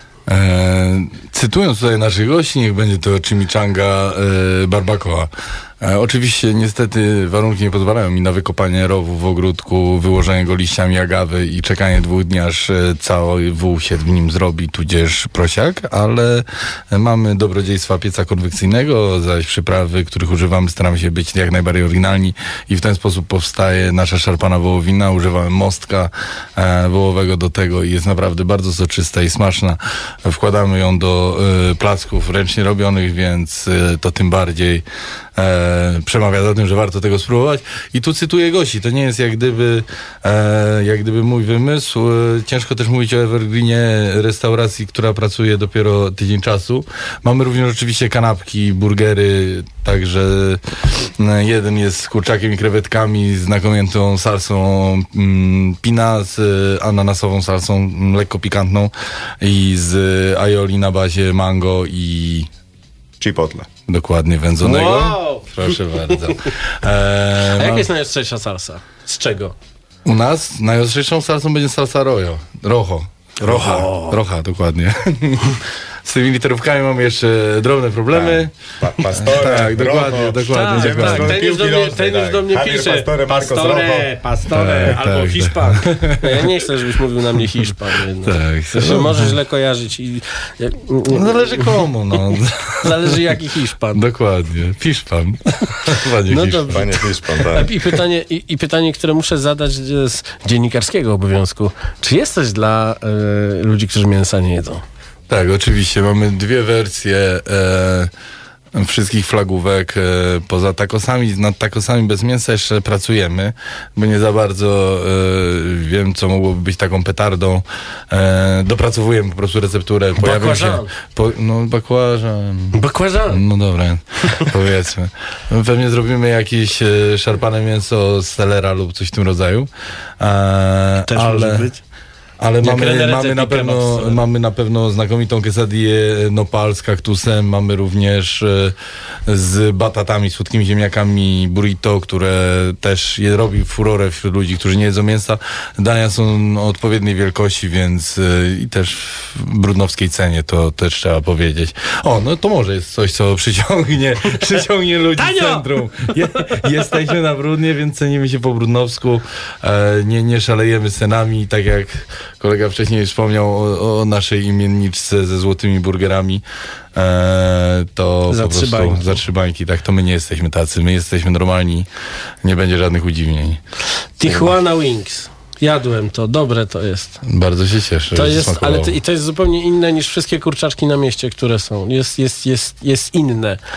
E, cytując tutaj naszych gości, niech będzie to chimichanga e, barbacoa. E, oczywiście niestety warunki nie pozwalają mi na wykopanie rowu w ogródku, wyłożenie go liściami agawy i czekanie dwóch dni, aż e, cały wół się w nim zrobi, tudzież prosiak, ale mamy dobrodziejstwa pieca konwekcyjnego, zaś przyprawy, których używamy, staramy się być jak najbardziej oryginalni i w ten sposób powstaje nasza szarpana wołowina. Używamy mostka e, wołowego do tego i jest naprawdę bardzo soczysta i smaczna. Wkładamy ją do e, placków ręcznie robionych, więc e, to tym bardziej e, przemawia za tym, że warto tego spróbować. I tu cytuję gości. To nie jest jak gdyby, e, jak gdyby mój wymysł. E, ciężko też mówić o Evergreenie restauracji, która pracuje dopiero tydzień czasu. Mamy również oczywiście kanapki, burgery, także jeden jest z kurczakiem i krewetkami, znakomitą salsą mm, pina z ananasową salsą, lekko pikantną i z aioli na bazie mango i Chipotle. dokładnie wędzonego. Wow! Proszę bardzo. A E, jaka mam- jest najostrzejsza salsa? Z czego? u nas najostrzejszą salsą będzie salsa rojo. Rojo. Rocha. Rocha, dokładnie. Z tymi literówkami mamy jeszcze drobne problemy. Pa, pastore, Tak, dokładnie, Rojo. dokładnie. Tak, Idziemy tak, do ten już do mnie, ten już tak. do mnie Javier pisze. Pastore, Pastore, pastore, Tak, albo tak, Hiszpan. Ja nie chcę, żebyś mówił na mnie Hiszpan. jednak. Tak. To się może źle kojarzyć i No zależy komu, no. zależy jaki Hiszpan. Dokładnie. Pisz pan. Panie No Hiszpan. Panie Hiszpan, tak. I pytanie, i, I pytanie, które muszę zadać e, z dziennikarskiego obowiązku. Czy jest coś dla e, ludzi, którzy mięsa nie jedzą? Tak, oczywiście. Mamy dwie wersje e, wszystkich flagówek. E, poza takosami, nad takosami bez mięsa jeszcze pracujemy, bo nie za bardzo e, wiem, co mogłoby być taką petardą. E, dopracowujemy po prostu recepturę. Pojawią się, Bakłażan. po, no, bakłażan. Bakłażan. No dobra, powiedzmy. Pewnie zrobimy jakieś e, szarpane mięso z selera lub coś w tym rodzaju. E, Też ale, może być. Ale mamy, mamy, na pewno, mamy na pewno znakomitą quesadillę nopal z kaktusem. Mamy również e, z batatami, słodkimi ziemniakami burrito, które też je robi furorę wśród ludzi, którzy nie jedzą mięsa. Dania są odpowiedniej wielkości, więc e, i też w brudnowskiej cenie, to też trzeba powiedzieć. O, no to może jest coś, co przyciągnie, przyciągnie ludzi Tanio! centrum. Je, jesteśmy na Brudnie, więc cenimy się po brudnowsku. E, nie, nie szalejemy cenami, tak jak kolega wcześniej wspomniał o, o naszej imienniczce ze złotymi burgerami. E, to Za po prostu bańki. za trzy bańki, tak, to my nie jesteśmy tacy, my jesteśmy normalni, nie będzie żadnych udziwnień. Tijuana Wings. Jadłem to, dobre to jest. Bardzo się cieszę. To jest, smakowało. ale to, i to jest zupełnie inne niż wszystkie kurczaczki na mieście, które są. Jest, jest, jest, jest inne.